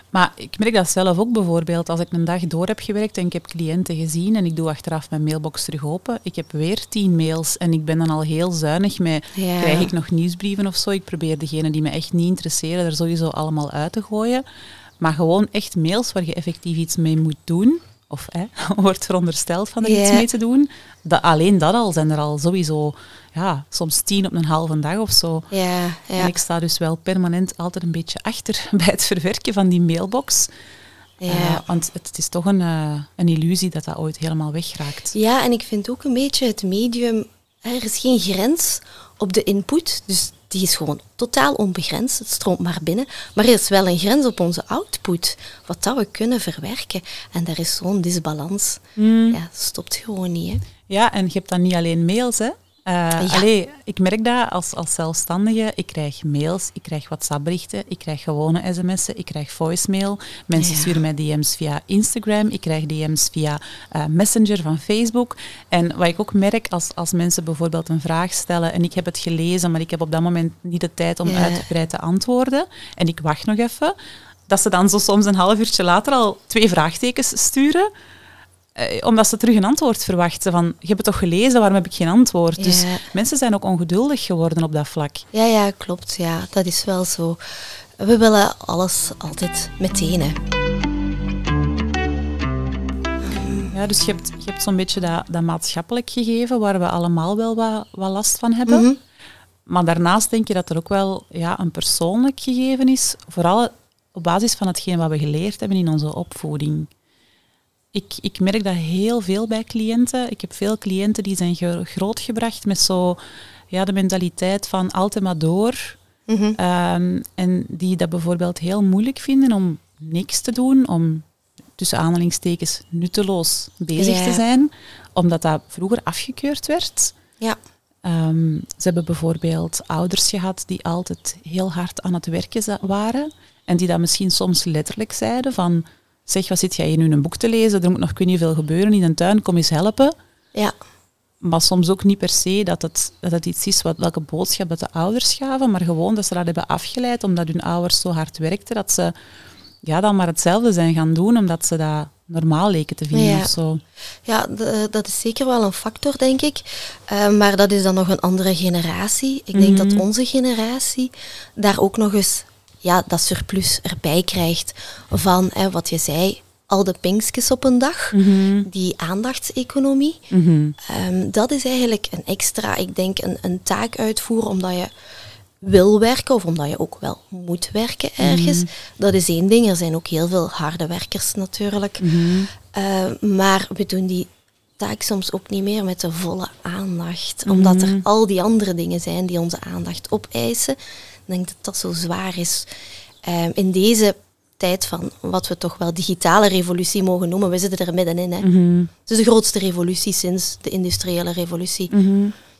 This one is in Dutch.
Maar ik merk dat zelf ook bijvoorbeeld. Als ik een dag door heb gewerkt en ik heb cliënten gezien en ik doe achteraf mijn mailbox terug open, ik heb weer tien mails en ik ben dan al heel zuinig met, Ja. krijg ik nog nieuwsbrieven of zo? Ik probeer degenen die me echt niet interesseren, er sowieso allemaal uit te gooien. Maar gewoon echt mails waar je effectief iets mee moet doen, of hè, wordt verondersteld van er iets mee te doen. Dat, alleen dat al zijn er al sowieso ja, soms tien op een halve dag of zo. Ja, En ik sta dus wel permanent altijd een beetje achter bij het verwerken van die mailbox. ja. Eh, want het, het is toch een, eh, een illusie dat dat ooit helemaal wegraakt. Ja, en ik vind ook een beetje het medium, er is geen grens op de input, dus die is gewoon totaal onbegrensd, het stroomt maar binnen. Maar er is wel een grens op onze output, wat dat we kunnen verwerken. En daar is zo'n disbalans. Hmm. Ja, stopt gewoon niet. Hè. Ja, en je hebt dan niet alleen mails, hè. Ja. allee, ik merk dat als, als zelfstandige. Ik krijg mails, ik krijg WhatsApp-berichten, ik krijg gewone sms'en, ik krijg voicemail. Mensen Ja. sturen mij DM's via Instagram, ik krijg DM's via eh, Messenger van Facebook. En wat ik ook merk, als, als mensen bijvoorbeeld een vraag stellen en ik heb het gelezen, maar ik heb op dat moment niet de tijd om Ja. uitgebreid te antwoorden en ik wacht nog even, dat ze dan zo soms een half uurtje later al twee vraagtekens sturen. Eh, omdat ze terug een antwoord verwachten. Van, je hebt het toch gelezen, waarom heb ik geen antwoord? Dus mensen zijn ook ongeduldig geworden op dat vlak. Ja, ja, klopt. Ja, dat is wel zo. We willen alles altijd meteen. Hè. Ja, dus je hebt, je hebt zo'n beetje dat, dat maatschappelijk gegeven, waar we allemaal wel wat, wat last van hebben. Mhm. Maar daarnaast denk je dat er ook wel ja, een persoonlijk gegeven is, vooral op basis van hetgeen wat we geleerd hebben in onze opvoeding. Ik, ik merk dat heel veel bij cliënten. Ik heb veel cliënten die zijn ge- grootgebracht met zo ja, de mentaliteit van altijd maar door. Mhm. Ehm, en die dat bijvoorbeeld heel moeilijk vinden om niks te doen, om tussen aanhalingstekens nutteloos bezig te zijn, omdat dat vroeger afgekeurd werd. Ja. Ehm, ze hebben bijvoorbeeld ouders gehad die altijd heel hard aan het werken waren en die dat misschien soms letterlijk zeiden van zeg, wat zit jij hier nu een boek te lezen? Er moet nog kun je veel gebeuren in een tuin, kom eens helpen. Ja. Maar soms ook niet per se dat het, dat het iets is wat, welke boodschap dat de ouders gaven, maar gewoon dat ze dat hebben afgeleid omdat hun ouders zo hard werkten dat ze ja, dan maar hetzelfde zijn gaan doen omdat ze dat normaal leken te vinden Ja. of zo. Ja, dat is zeker wel een factor, denk ik. Eh, maar dat is dan nog een andere generatie. Ik denk Mhm. dat onze generatie daar ook nog eens ja, dat surplus erbij krijgt van hè, wat je zei, al de pinkjes op een dag, die aandachtseconomie. Mhm. Ehm, dat is eigenlijk een extra, ik denk, een, een taak uitvoeren omdat je wil werken of omdat je ook wel moet werken ergens. Dat is één ding. Er zijn ook heel veel harde werkers natuurlijk. Eh, maar we doen die taak soms ook niet meer met de volle aandacht. Omdat er al die andere dingen zijn die onze aandacht opeisen. Ik denk dat dat zo zwaar is. Ehm, in deze tijd van wat we toch wel digitale revolutie mogen noemen, we zitten er middenin. Hè. Het is de grootste revolutie sinds de industriële revolutie.